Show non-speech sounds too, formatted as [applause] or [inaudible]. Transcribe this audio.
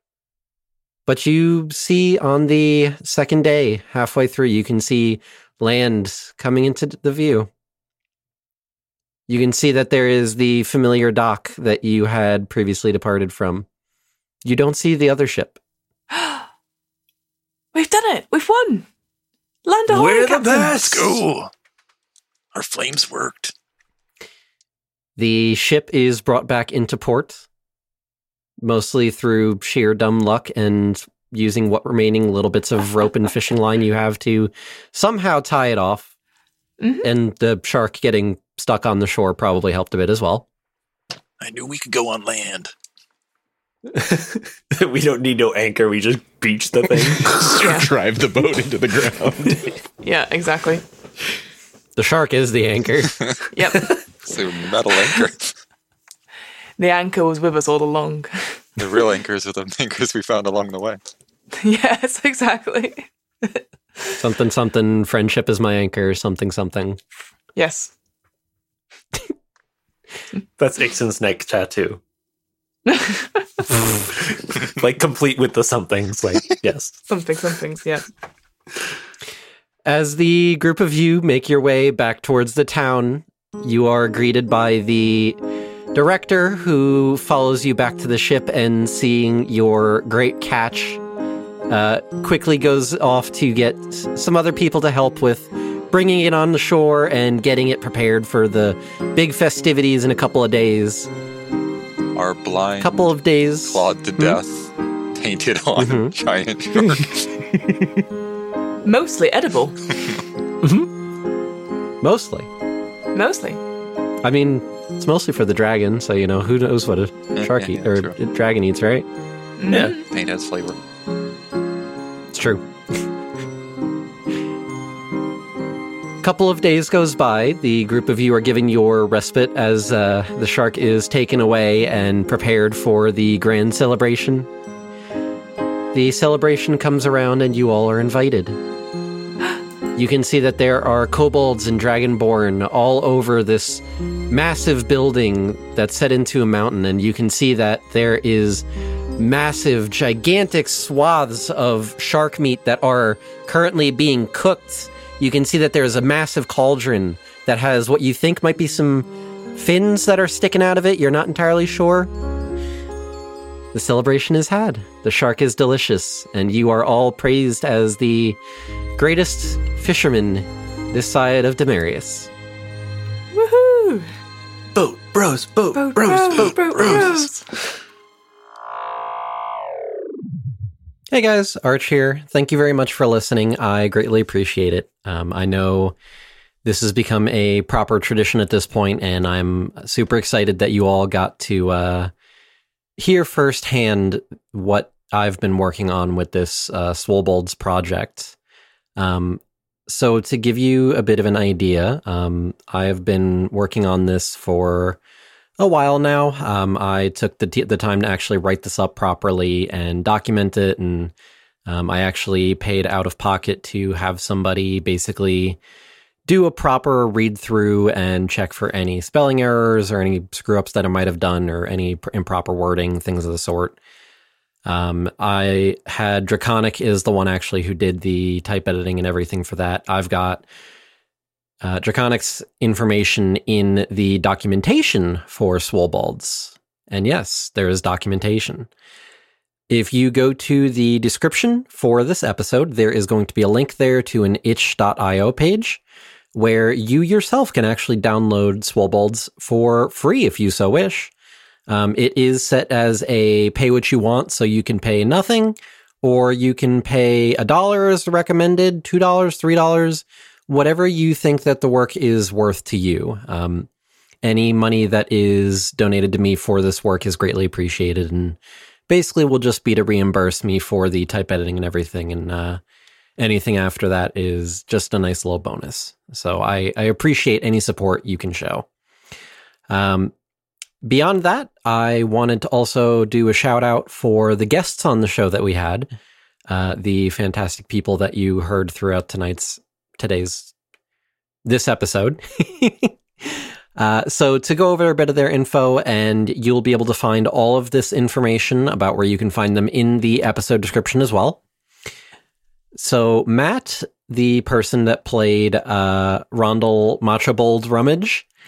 But you see on the second day, halfway through, you can see land coming into the view. You can see that there is the familiar dock that you had previously departed from. You don't see the other ship. We've done it. We've won. Land ahoy, We're the Captain. best. Go. Our flames worked. The ship is brought back into port, mostly through sheer dumb luck and using what remaining little bits of rope and fishing line you have to somehow tie it off. Mhm. And the shark getting stuck on the shore probably helped a bit as well. I knew we could go on land. [laughs] we don't need no anchor. We just beach the thing. [laughs] Drive the boat into the ground. Yeah, exactly. The shark is the anchor. Yep. So metal anchor. the anchor was with us all along. [laughs] the real anchors are the anchors we found along the way. yes, exactly. something, something, friendship is my anchor, something, something. Yes. [laughs] That's Ixon's neck tattoo. [laughs] like complete with the somethings. Like yes. Something, somethings, yeah. As the group of you make your way back towards the town, you are greeted by the director who follows you back to the ship and seeing your great catch, uh, quickly goes off to get s- some other people to help with bringing it on the shore and getting it prepared for the big festivities in a couple of days. Our blind Couple of days. Hmm? clawed to death, painted on Mm-hmm. Mhm. [laughs] giant shark. Mostly edible. [laughs] Mostly. Mostly. I mean, it's mostly for the dragon, so you know, who knows what a shark yeah, eat- yeah, or true. a dragon eats, right? [laughs] Yeah. Paint has flavor. It's true. [laughs] Couple of days goes by. The group of you are giving your respite as uh, the shark is taken away and prepared for the grand celebration. The celebration comes around and you all are invited. You can see that there are kobolds and dragonborn all over this massive building that's set into a mountain, and you can see that there is massive, gigantic swaths of shark meat that are currently being cooked. You can see that there's a massive cauldron that has what you think might be some fins that are sticking out of it. You're not entirely sure. The celebration is had. The shark is delicious, and you are all praised as the greatest fisherman this side of Demarius. Woohoo! Boat, bros, boat, Boat bros, bros, oh, boat, boat bros. bros. Hey guys, Arch here. Thank you very much for listening. I greatly appreciate it. Um, I know this has become a proper tradition at this point, and I'm super excited that you all got to uh, hear firsthand what I've been working on with this uh, Swobold's project. Um, so, to give you a bit of an idea, um, I have been working on this for a while now. Um, I took the t- the time to actually write this up properly and document it, and um, I actually paid out of pocket to have somebody basically do a proper read through and check for any spelling errors or any screw ups that I might have done or any pr- improper wording, things of the sort. Um, I had Draconic is the one actually who did the type editing and everything for that. I've got uh, Draconic's information in the documentation for Swobalds. And yes, there is documentation. If you go to the description for this episode, there is going to be a link there to an itch.io page where you yourself can actually download Swobalds for free if you so wish. Um, it is set as a pay what you want, so you can pay nothing, or you can pay a dollar as recommended, two dollars, three dollars, whatever you think that the work is worth to you. Um, any money that is donated to me for this work is greatly appreciated, and basically will just be to reimburse me for the type editing and everything, and uh, anything after that is just a nice little bonus. So I, I appreciate any support you can show. Um, Beyond that, I wanted to also do a shout out for the guests on the show that we had, uh, the fantastic people that you heard throughout tonight's, today's, this episode. [laughs] uh, so, to go over a bit of their info, and you'll be able to find all of this information about where you can find them in the episode description as well. So, Matt, the person that played uh, Rondell Macho Bold Rummage,